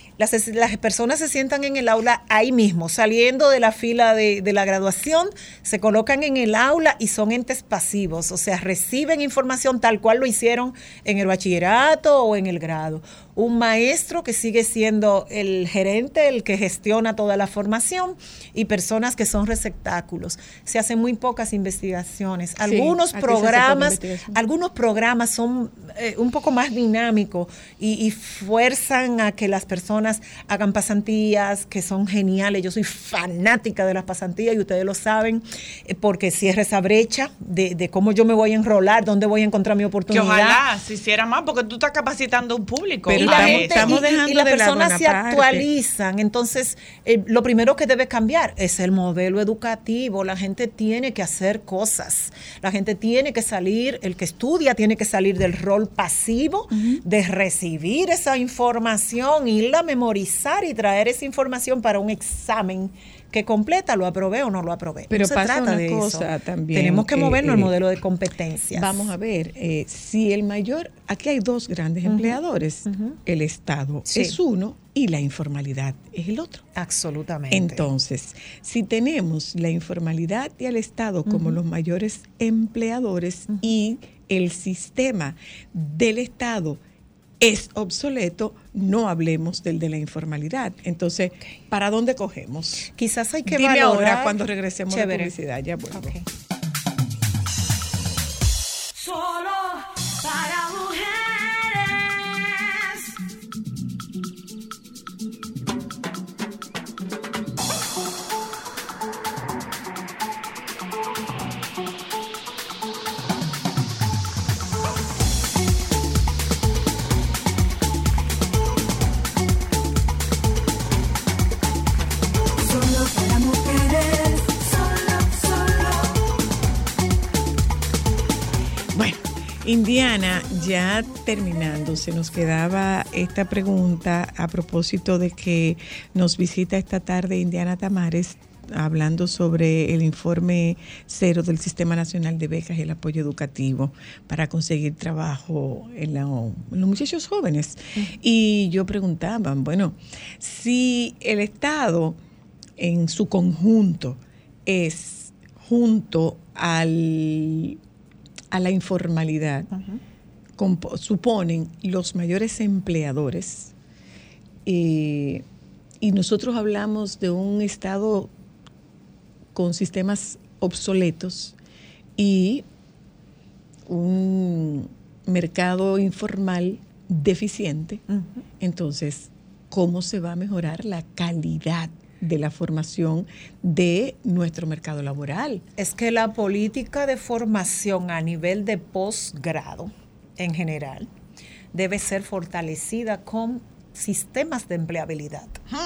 Las, las personas se sientan en el aula ahí mismo, saliendo de la fila de, de la graduación, se colocan en el aula y son entes pasivos, o sea, reciben información tal cual lo hicieron en el bachillerato o en el grado. Un maestro que sigue siendo el gerente, el que gestiona toda la formación, y personas que son receptáculos. Se hacen muy pocas investigaciones. Algunos programas, algunos programas son eh, un poco más dinámicos y, y fuerzan a que las personas hagan pasantías que son geniales. Yo soy fanática de las pasantías y ustedes lo saben, eh, porque cierra esa brecha de, de cómo yo me voy a enrolar, dónde voy a encontrar mi Que oportunidad. ojalá se hiciera más, porque tú estás capacitando a un público. Pero y a la estamos- gente, estamos y- y- y dejando las personas se parte. actualizan. Entonces, eh, lo primero que debe cambiar es el modelo educativo. La gente tiene que hacer cosas. La gente tiene que salir, el que estudia tiene que salir del rol pasivo, de recibir esa información, irla a memorizar y traer esa información para un examen que completa, lo aprobé o no lo aprobé. Pero no se pasa trata una de eso. cosa también, Tenemos que eh, movernos al eh, modelo de competencias. Vamos a ver, eh, si el mayor, aquí hay dos grandes empleadores, el Estado Sí. es uno y la informalidad es el otro. Absolutamente. Entonces, si tenemos la informalidad y al Estado como los mayores empleadores y el sistema del Estado es obsoleto, no hablemos del de la informalidad. Entonces, ¿para dónde cogemos? Quizás hay que Dime valorar- ahora cuando regresemos Chévere. de publicidad, ya vuelvo. Solo Indiana, ya terminando, se nos quedaba esta pregunta a propósito de que nos visita esta tarde Indiana Tamares hablando sobre el informe cero del Sistema Nacional de Becas y el apoyo educativo para conseguir trabajo en, la- en los muchachos jóvenes. Y yo preguntaba, bueno, si el Estado en su conjunto es junto al, a la informalidad, suponen los mayores empleadores, eh, y nosotros hablamos de un Estado con sistemas obsoletos y un mercado informal deficiente, entonces, ¿cómo se va a mejorar la calidad de la formación de nuestro mercado laboral? Es que la política de formación a nivel de posgrado en general debe ser fortalecida con sistemas de empleabilidad.